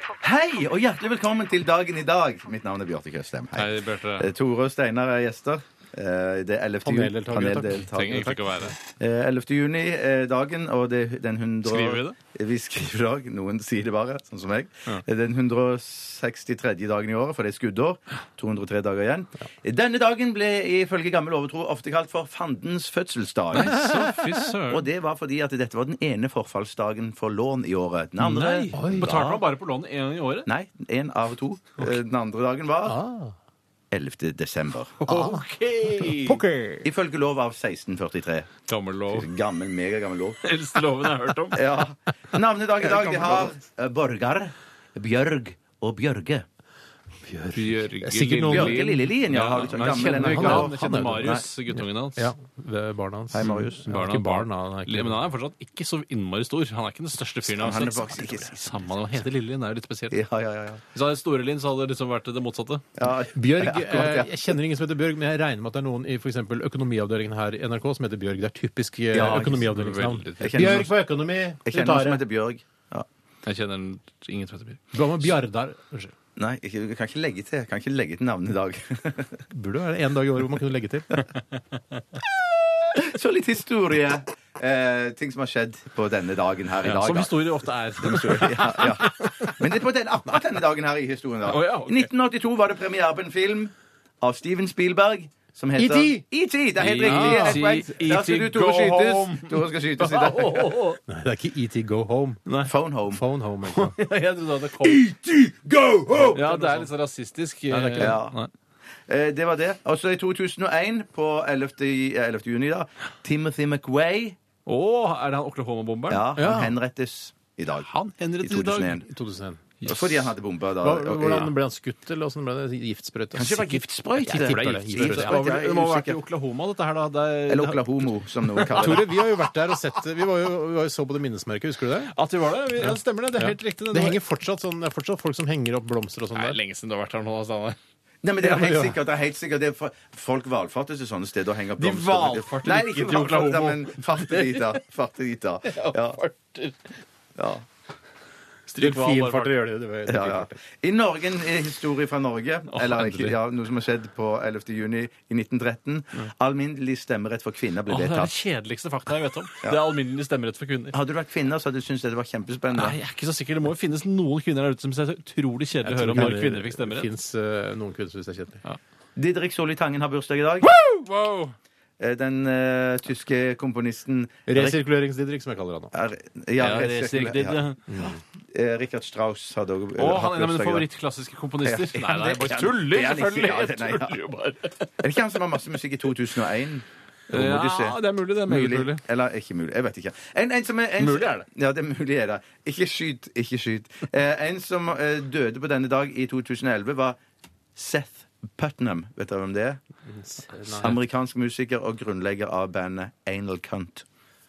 Hei, og hjertelig velkommen til dagen i dag. Mitt navn er Bjarte Tjøstheim. Hei. Hei, Bjarte. Eh, Tore og Steinar er gjester. Eh, Det er 11. juni. Paneldeltaker, takk. Trenger Paneldeltaker, egentlig ikke å være Eh, 11. juni er dagen, og det er den 100... Skriver vi det? Vi skriver dag. Noen sier det bare, sånn som jeg. Det er Den 163. dagen i året, for det er skuddår. 203 dager igjen. Denne dagen ble ifølge gammel overtro ofte kalt for fandens fødselsdag. Fy Og søren. det var fordi at dette var den ene forfallsdagen for lån i året. Den andre Nei. Betalte man bare på lånet én gang i året? Nei, én av to. Eh, Den andre dagen var 11. desember. OK! Ifølge lov av 1643. Gammel lov. Gammel, megagammel lov. Eldste loven jeg har hørt om. Ja. Navnedag i dag de har eh, Borgar, Bjørg og Bjørge. Bjørge Sikkert noen- Bjørge Lillelien, ja. Har du sånn Nei, gammel kjenner NRK? Han ikke han. er- Jeg kjenner han er- Marius, guttungen hans. Ja, ved barna hans. Hei, Marius. Ja, ikke barn, da. Han er ikke- Men han er fortsatt ikke så innmari stor. Han er ikke den største fyren. jeg har Han er sett. faktisk ikke- Samme det, Hele Lillelien er jo litt spesielt. Ja, ja, ja. ja. Hvis han hadde Storelien, så hadde det liksom vært det motsatte. ja. Bjørg, Akkurat, ja. eh, Jeg kjenner ingen som heter Bjørg, men jeg regner med at det er noen i for eksempel økonomiavdelingen her i NRK som heter Bjørg. Det er typisk eh, Ja, ikke sant. økonomiavdelingensnavn. Jeg kjenner Bjørg for økonomi. Jeg Du kjenner noen tar som det. heter Bjørg. Ja. Jeg kjenner ingen som heter Bjørg. Du har med Bjardar. Unnskyld. Nei, ikke, jeg kan ikke legge til, jeg kan ikke legge til navnet i dag. Burde være en dag i året hvor man kunne legge til. Så litt historie. Eh, ting som har skjedd på denne dagen her i dag. som da. historier ofte er. ja, ja. Men det er på den, akkurat denne dagen her i historien. da. Å, ja, ok. I 1982 var det premiere på en film av Steven Spielberg som heter E.T.. E.T. Det er helt Ja. riktig. Helt poeng. Der skal E.T., du, Tore, go home. skytes. Tore skal skytes i dag. Nei, det er ikke ET Go Home. Phone home. Phone Home. ikke sant? Jeg trodde det kom. Go home! Ja, det er litt sånn rasistisk. Nei, det er ikke det. Eh, det var det. Og så i 2001, på 11. i- eh, 11. juni, da, Timothy McWay Å, er det han Oklahoma-bomberen? ja, Ja. han henrettes i dag. sånn. Han henrettes i dag. 2001. 2001. Fordi han hadde bomba da. Hva- Hvordan ble han skutt, eller hvordan ble det giftsprøyte? Kanskje det var giftsprøyt? Jeg tipper det er Giftsprøyt, giftsprøyte. ja. Det, var vel, det må ha vært i Usikker. Oklahoma, dette her, da. Det er, Eller Oklahomo, som noen kaller det. Tore, vi har jo vært der og sett det. Vi var jo, vi var jo så på det minnesmerket, husker du det? At vi var det? Vi, ja, det stemmer det. Det er helt riktig. Det, henger fortsatt sånn, det er fortsatt folk som henger opp blomster og sånn Nei, der. lenge siden du har vært her nå, Steinar. Nei, men det er Ja, ja. helt sikkert. Det er helt sikkert. Det er for, folk valfarter til sånne steder og henger opp De blomster. valfarter Nei, ikke ikke til valfarter, Oklahoma. men farter dit, da. Farter dit, da. Ja, ja, Stryk hva han Filfarter bare fart. gjør det, det var- ja, ja. I Norge, en eh, historie fra Norge, eller ikke, endelig. ja, noe som har skjedd på 11. juni i 1913. Alminnelig stemmerett for kvinner ble Å, det er det vedtatt. kjedeligste fakta jeg vet om. Det er alminnelig stemmerett for kvinner. Hadde du vært kvinne, så hadde du syntes det var Nei, kjempespennende. jeg er ikke så sikker. Det må jo finnes noen kvinner der ute som synes det er utrolig kjedelig å høre om når kvinner Det fikk stemmerett. fins eh, noen kvinner som syns det er kjedelig. Didrik Solli Tangen har bursdag i dag. Wow! Eh, Den eh, tyske komponisten Resirkuleringsdidrik, som jeg kaller han nå. Er- ja, Ja, det er sikkert det. ja. Eh, Richard Strauss hadde eh, òg Å, han er en av mine favorittklassiske komponister. Ja, ja, Nei, nei, det- bare ja, tuller, det er han ikke. selvfølgelig. Ja, Jeg nei, ja. tuller jo bare. Er det ikke han som har masse musikk i 2001? Må du se. Ja, det er mulig. Det er meget mulig. Eller ikke mulig. Jeg vet ikke. En, en som er, en, Mulig er det. Ja, det er mulig er det. Ikke skyt. Ikke skyt. Eh, en som eh, døde på denne dag i 2011, var Seth Putnam. Vet dere hvem det er? Mm, Amerikansk musiker og grunnlegger av bandet Anal Cunt.